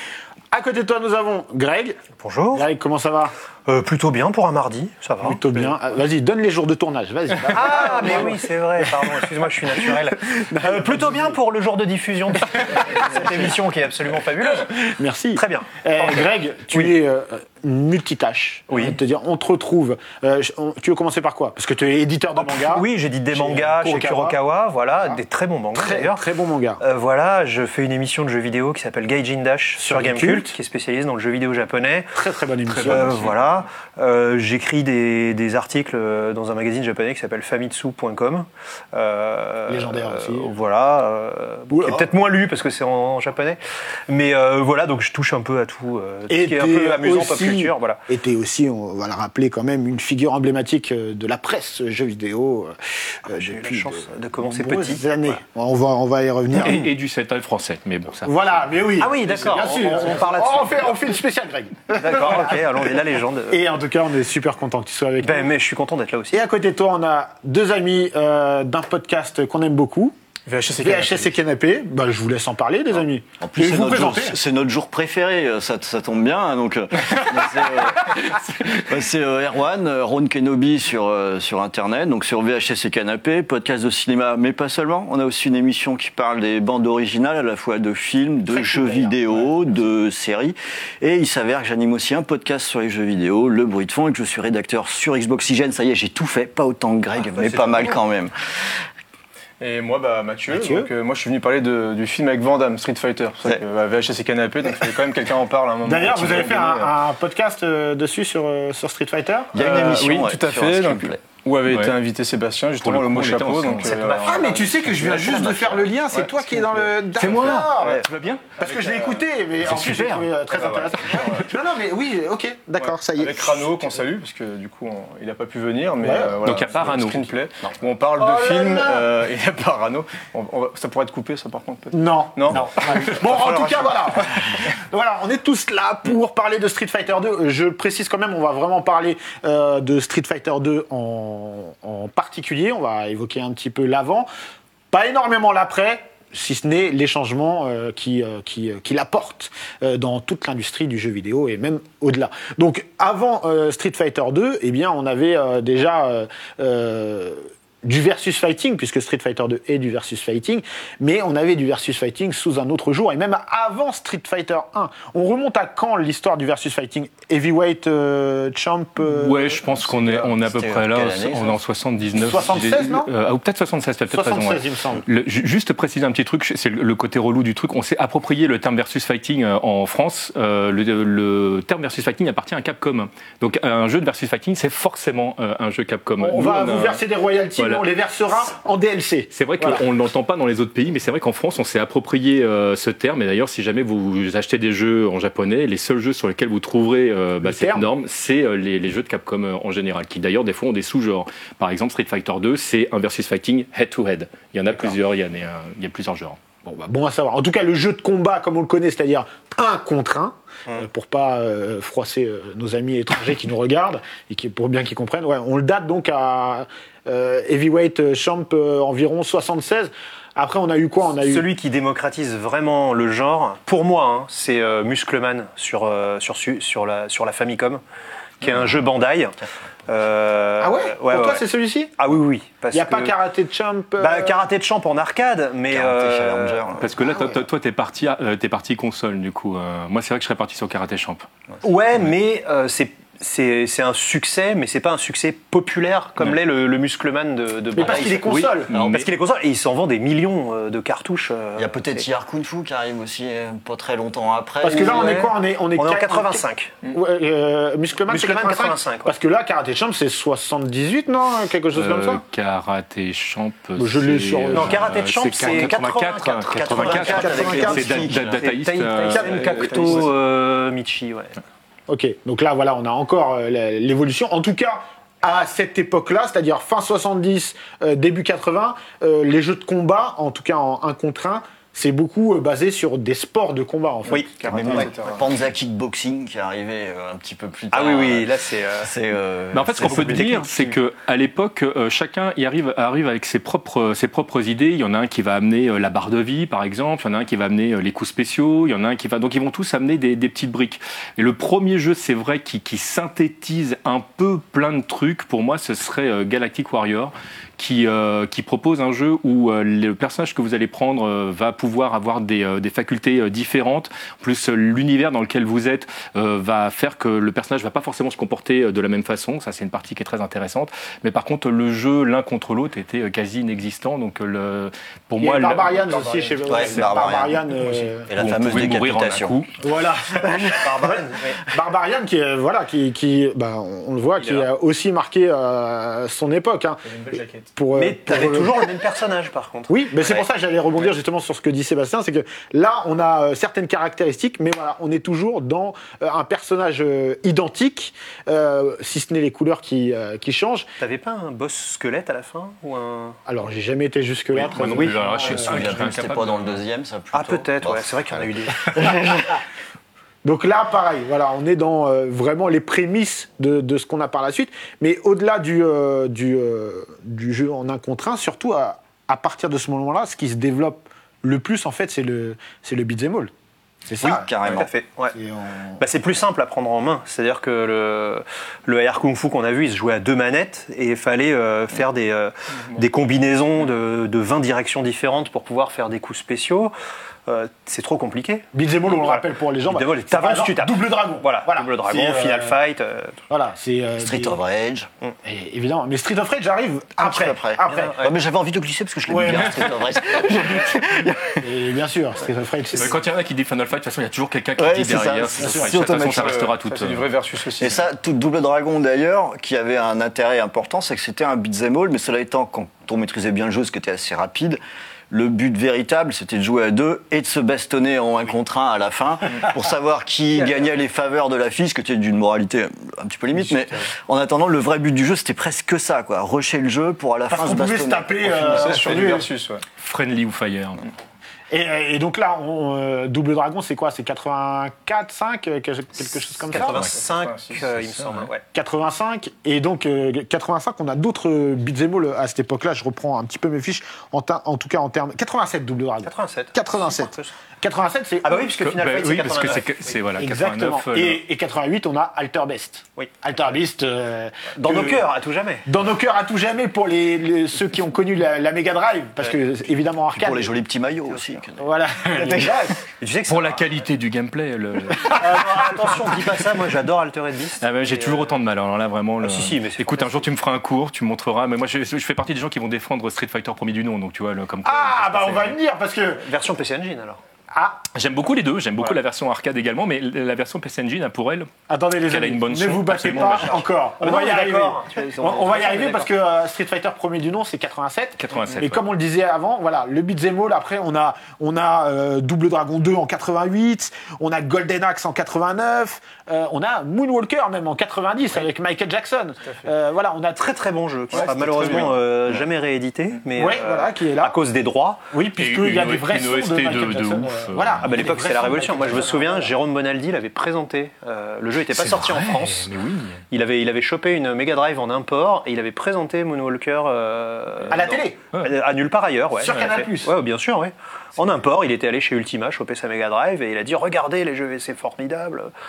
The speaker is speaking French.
À côté de toi, nous avons Greg. Bonjour. Greg, comment ça va Euh, plutôt bien pour un mardi, ça Oh, va. Plutôt bien. Ah, Vas-y, donne les jours de tournage, vas-y. Ah, mais oui, c'est vrai, pardon, excuse-moi, je suis naturel. Euh, plutôt bien pour le jour de diffusion de cette émission qui est absolument fabuleuse. Merci. Très bien. Euh, Greg, tu es euh, multitâche. Oui. Je vais te dire, on te retrouve. euh, je- on- tu veux commencer par quoi Parce que tu es éditeur de manga. Ah, Oui, j'ai dit des Chez mangas chez Kurokawa. Kurokawa, voilà, des très bons mangas Très, d'ailleurs. très bon manga. Euh, voilà, je fais une émission de jeux vidéo qui s'appelle Gaijin Dash sur Gamecult, Gamecult. qui est spécialisée dans le jeu vidéo japonais. Très très bonne émission. Euh, voilà, Euh, j'écris des, des articles euh, dans un magazine japonais qui s'appelle famitsu.com. Euh, Légendaire euh, aussi. voilà, euh, Oula. qui est peut-être moins lu parce que c'est en, japonais. Mais euh, voilà, donc je touche un peu à tout, euh, tout Et ce qui est un t'es peu amusant pop aussi- culture. Voilà. Et t'es aussi, on va le rappeler quand même, une figure emblématique euh, de la presse euh, jeux vidéo euh, Ah, j'ai eu la depuis chance de commencer nombreuses petit. années. On, va, on va y revenir. Et, et du 7 français. Mais bon, ça. voilà, mais oui. Ah oui, d'accord, Bien on- sûr. on- on parle là-dessus. fait, on fait le spécial, Greg. D'accord, ok, allons, et la légende. Et en tout cas, on est super content que tu sois avec Ben, nous. mais je suis content d'être là aussi. Et à côté de toi, on a deux amis euh, d'un podcast qu'on aime beaucoup. VHS et VHS et Canapé. Bah, je vous laisse en parler, les amis. En plus, Et c'est vous notre, jour, présenter. c'est notre jour préféré, euh, ça, ça tombe bien. hein, donc, euh, c'est, euh, c'est euh, Erwan, euh, Ron Kenobi sur, euh, sur Internet, donc sur VHS et Canapé, podcast de cinéma, mais pas seulement. On a aussi une émission qui parle des bandes originales, à la fois de films, de jeux vidéo, de séries. Et il s'avère que j'anime aussi un podcast sur les jeux vidéo, Le Bruit de Fond, et que je suis rédacteur sur Xbox Hygiène. Ça y est, j'ai tout fait, pas autant que Ah, Greg, mais pas mal quand même. Et moi, bah, Mathieu. Mathieu. Donc, euh, moi, je suis venu parler de- du film avec Van Damme, Street Fighter. C'est pour ça que bah, VHS et Canapé, donc il fallait quand même que quelqu'un en parle à un moment. D'ailleurs, vous avez fait un, Euh, un podcast euh, dessus sur, euh, sur Street Fighter Il y a une émission oui, ouais, tout à sur fait. Screenplay. donc, où avait été Ouais. invité Sébastien, justement, Pour le le mot coup, on était chapeau. ensemble. Donc, Ça euh, Ah, mais tu sais que je viens juste de faire le lien, c'est toi qui es dans le. C'est moi D'accord. Tu vas bien Parce que je l'ai écouté, mais en plus, j'ai super. trouvé euh, Ah très intéressant. Non, non, mais oui, ok, d'accord, ça y est. Avec Rano qu'on salue parce que du coup on- il n'a pas pu venir mais Ouais. euh, voilà, Donc, il y a pas c'est le Rano. screenplay où on parle de films euh, il n'y a pas Rano On- on va- ça pourrait être coupé ça par contre peut-être. Non. Non. Bon, en tout cas, voilà. Donc voilà, on est tous là pour parler de Street Fighter 2. Euh, Je précise quand même, on va vraiment parler euh, de Street Fighter 2 en, en particulier. On va évoquer un petit peu l'avant, pas énormément l'après. Si ce n'est les changements euh, qui, euh, qui, euh, qu'il apporte euh, dans toute l'industrie du jeu vidéo et même au-delà. Donc avant euh, Street Fighter 2, eh bien on avait euh, déjà euh, euh, du versus fighting, puisque Street Fighter 2 est du versus fighting, mais on avait du versus fighting sous un autre jour, et même avant Street Fighter 1. On remonte à quand l'histoire du versus fighting Heavyweight euh, champ euh, Ouais, je pense qu'on est, on est à peu c'était près là. quelle année, on est en 79. 76, non Euh, ah, ou peut-être 76, t'as peut-être raison. 76, ouais. il me semble. Le- ju- juste préciser un petit truc, c'est le, le côté relou du truc. On s'est approprié le terme versus fighting euh, en France. Euh, le, le terme versus fighting appartient à Capcom. Donc un jeu de versus fighting, c'est forcément euh, un jeu Capcom. On Nous, va on a- vous verser des royalties, Voilà. mais on les versera en DLC. C'est vrai qu'on Voilà. ne l'entend pas dans les autres pays, mais c'est vrai qu'en France, on s'est approprié euh, ce terme. Et d'ailleurs, si jamais vous achetez des jeux en japonais, les seuls jeux sur lesquels vous trouverez euh, bah, Le cette terme. norme, c'est euh, les, les jeux de Capcom euh, en général, qui d'ailleurs, des fois, ont des sous-genres. Par exemple, Street Fighter 2, c'est un versus fighting head-to-head. Il y en a plusieurs, il y en a, il y a plusieurs genres. Bon, bah, bon à savoir. En tout cas, le jeu de combat, comme on le connaît, c'est-à-dire un contre un, Hum. euh, pour pas euh, froisser euh, nos amis étrangers qui nous regardent et qui, pour bien qu'ils comprennent. Ouais, on le date donc à euh, Heavyweight Champ euh, environ 76. Après, on a eu quoi On a eu. Celui qui démocratise vraiment le genre, pour moi, hein, c'est euh, Muscleman sur, euh, sur, su- sur, la, sur la Famicom, qui est un jeu Bandai. Euh, Ah ouais, Pour ouais, toi, ouais. c'est celui-ci Ah oui, oui. parce Il n'y a pas que- Karaté Champ euh, Bah, karaté de champ en arcade, mais. Karaté euh, Challenger. Parce Ah que là, toi- toi, toi, t'es parti, euh, t'es parti console, du coup. Euh, moi, c'est vrai que je serais parti sur Karate Champ. Ouais, mais euh, c'est. c'est c'est un succès, mais c'est pas un succès populaire comme l'est le, le Muscleman de, de Mais parce Bandai. qu'il est console. Alors, Mais- Parce qu'il est console et il s'en vend des millions euh, de cartouches. euh, Il y a peut-être c'est- Yar Kung Fu qui arrive aussi euh, pas très longtemps après. Parce que là, on Ouais. est quoi On est, on est, On est en quatre- 85. Ouais, euh, Muscleman, c'est Muscleman, 85. 85, ouais. Parce que là, Karate Champ, c'est 78, non Quelque chose comme Euh, ça Karaté Champ. Bah, Je l'ai c'est, sur- euh, Non, Karaté Champ, c'est 84. 84, 84, avec les C'est Data- Data- C'est Dataist. Taï- euh, Taïsan Kakuto euh, Michi, ouais. Ok, donc là, voilà, on a encore euh, la- l'évolution. En tout cas, à cette époque-là, c'est-à-dire fin 70, euh, début 80, euh, les jeux de combat, en tout cas en 1 contre 1, c'est beaucoup euh, basé sur des sports de combat, en fait. Oui. Mais Ouais. bon, Panza Kickboxing qui est arrivé euh, un petit peu plus tard. Ah oui, oui, euh, là c'est. euh, C'est. euh, Mais en fait, ce c'est qu'on peut beaucoup dire, technique. c'est que à l'époque, euh, chacun y arrive, arrive avec ses propres, euh, ses propres idées. Il y en a un qui va amener euh, la barre de vie, par exemple. Il y en a un qui va amener euh, les coups spéciaux. Il y en a un qui va. Donc, ils vont tous amener des, des petites briques. Et le premier jeu, c'est vrai, qui, qui synthétise un peu plein de trucs. Pour moi, ce serait euh, Galactic Warrior, qui, euh, qui propose un jeu où euh, le personnage que vous allez prendre euh, va pouvoir avoir des, euh, des facultés euh, différentes. Plus euh, l'univers dans lequel vous êtes euh, va faire que le personnage va pas forcément se comporter euh, de la même façon. Ça, c'est une partie qui est très intéressante. Mais par contre, le jeu l'un contre l'autre était euh, quasi inexistant. Donc, euh, le, pour Il y a moi, le- Barbarian aussi, chez Ouais, ouais, c'est Barbarian. Barbarian. euh, Et la où on fameuse pouvait mourir en un décapitation. coup. Voilà. Barbarian, ouais. Barbarian qui, euh, voilà, qui, qui bah, on on le voit, qui a aussi marqué euh, son époque. hein. Pour, euh, Mais pour, t'avais euh, toujours le même personnage par contre. Oui, mais c'est Ouais. pour ça que j'allais rebondir justement sur ce que dit Sébastien, c'est que là, on a euh, certaines caractéristiques, mais voilà, on est toujours dans euh, un personnage euh, identique, euh, si ce n'est les couleurs qui, euh, qui changent. T'avais pas un boss squelette à la fin ou un Alors, j'ai jamais été jusque-là. très- Moi non Oui. plus. Alors là, je suis- Je me souviens plus, c'était pas dans le deuxième, ça plutôt. Ah peut-être, Bon, ouais, c'est vrai qu'il y en a eu des. Donc là, pareil, voilà, on est dans euh, vraiment les prémices de, de ce qu'on a par la suite, mais au-delà du, euh, du, euh, du jeu en un contre un, surtout à, à partir de ce moment-là, ce qui se développe le plus, en fait, c'est le, c'est le beat'em all. C'est Oui, ça Tout carrément. à fait. Ouais. Et on- Bah, c'est plus simple à prendre en main. C'est-à-dire que le, le AR Kung Fu qu'on a vu, il se jouait à deux manettes et il fallait euh, faire des, euh, des combinaisons de, de 20 directions différentes pour pouvoir faire des coups spéciaux. Euh, c'est trop compliqué. Beat'em all, on le Voilà. rappelle pour les gens. bah, Beat'em all, c'est par t'avances, exemple tu tapes. Double dragon. Voilà, double dragon, C'est, euh, final fight. euh, Voilà, c'est. euh, Street des- of Rage. Et- évidemment, mais Street of Rage arrive Un petit après. peu Après. Ouais, mais j'avais envie de glisser parce que je l'ai Ouais. bien, Street of Rage. Et bien sûr, Street of Rage, c'est. Bah, Quand il y en a qui dit Final Fight, de toute façon, il y a toujours quelqu'un qui Ouais, dit c'est ça, derrière. c'est Street ça. Fighter. Si on De toute façon, t'emmène- ça restera tout. Ça, C'est du euh, vrai versus aussi. Et ça, tout Double Dragon d'ailleurs, qui avait un intérêt important, c'est que c'était un beat'em all, mais cela étant, quand on maîtrisait bien le jeu, ce qui était assez rapide, le but véritable, c'était de jouer à deux et de se bastonner en un contre un à la fin pour savoir qui gagnait les faveurs de l'affiche, ce qui était d'une moralité un petit peu limite. Mais en attendant, le vrai but du jeu, c'était presque ça, quoi. Rusher le jeu pour à la Parce fin qu'on se pouvait se bastonner. taper. euh, Ça, sur sur du du- versus, ouais. Friendly ou Fire. Et, et donc là, on, euh, Double Dragon, c'est quoi C'est 84, 5, euh, quelque quelque chose comme ça 85, euh, il me c'est ça, semble. ouais. 85 et donc euh, 85 on a d'autres euh, beat'em all à cette époque-là je reprends un petit peu mes fiches en, tein- en tout cas en termes 87 double dragon 87. 87 87 c'est Ah bah oui, parce que final Bah fight, oui, c'est parce que 89. c'est- c'est voilà, exactement 89. euh, et, et 88 on a Alter Best Oui. Alter Beast euh, Dans que- nos cœurs, à tout jamais. Dans nos cœurs à tout jamais pour les, les- ceux qui ont connu la, la Mega Drive, parce que évidemment Puis arcade. Pour les jolis petits maillots aussi. Voilà. Ah, Et tu sais que Pour ça- la qualité du gameplay, le- Ah, non, attention, dis pas ça, moi j'adore Altered Beast. Ah ben, j'ai Et, toujours autant de mal. Alors là, vraiment. le- Ah, si, si, mais c'est Écoute, un jour, tu me feras un cours, tu me montreras. Mais moi, je, je fais partie des gens qui vont défendre Street Fighter premier du nom. Donc, tu vois, le, comme quoi, Ah ça, bah c'est- on va venir parce que euh, Version PC Engine alors. ah J'aime beaucoup les deux. J'aime beaucoup la version arcade également, mais la version PC Engine a pour elle. attendez les Qu'elle a amis, une bonne ne chambre, vous battez absolument, pas ma chère. encore. On Ah non, va on y est arriver. d'accord. Tu vois, ils On, ont- on va y on est arriver parce que euh, Street Fighter premier du nom c'est 87. 87, Et ouais. comme on le disait avant, voilà le beat'em all. Après on a on a euh, Double Dragon 2 en 88, on a Golden Axe en 89, euh, on a Moonwalker même en 90 avec Michael Jackson. Euh, voilà on a Très très bon jeu, qui Ouais, sera c'était très malheureusement bien. euh, jamais réédité, mais euh, Ouais, voilà, qui est là. à cause des droits. Oui, puisqu'il y a une- des vrais une sons OST de, Michael de- de Jackson, ouf, euh, euh. voilà. Ah bah à l'époque Des c'est vrais la sons de révolution. Moi je me Michael souviens, Jackson, Jérôme Bonaldi l'avait présenté. Euh, le jeu n'était pas sorti en France. Mais oui. Il avait, il avait chopé une Mega Drive en import et il avait présenté Moonwalker euh, À la dans- télé Euh, À nulle part ailleurs, ouais. Sur tout à Canal+. fait. Ouais, bien sûr, ouais. En import, il était allé chez Ultima, choper sa Mega Drive et il a dit Regardez les jeux VC formidables.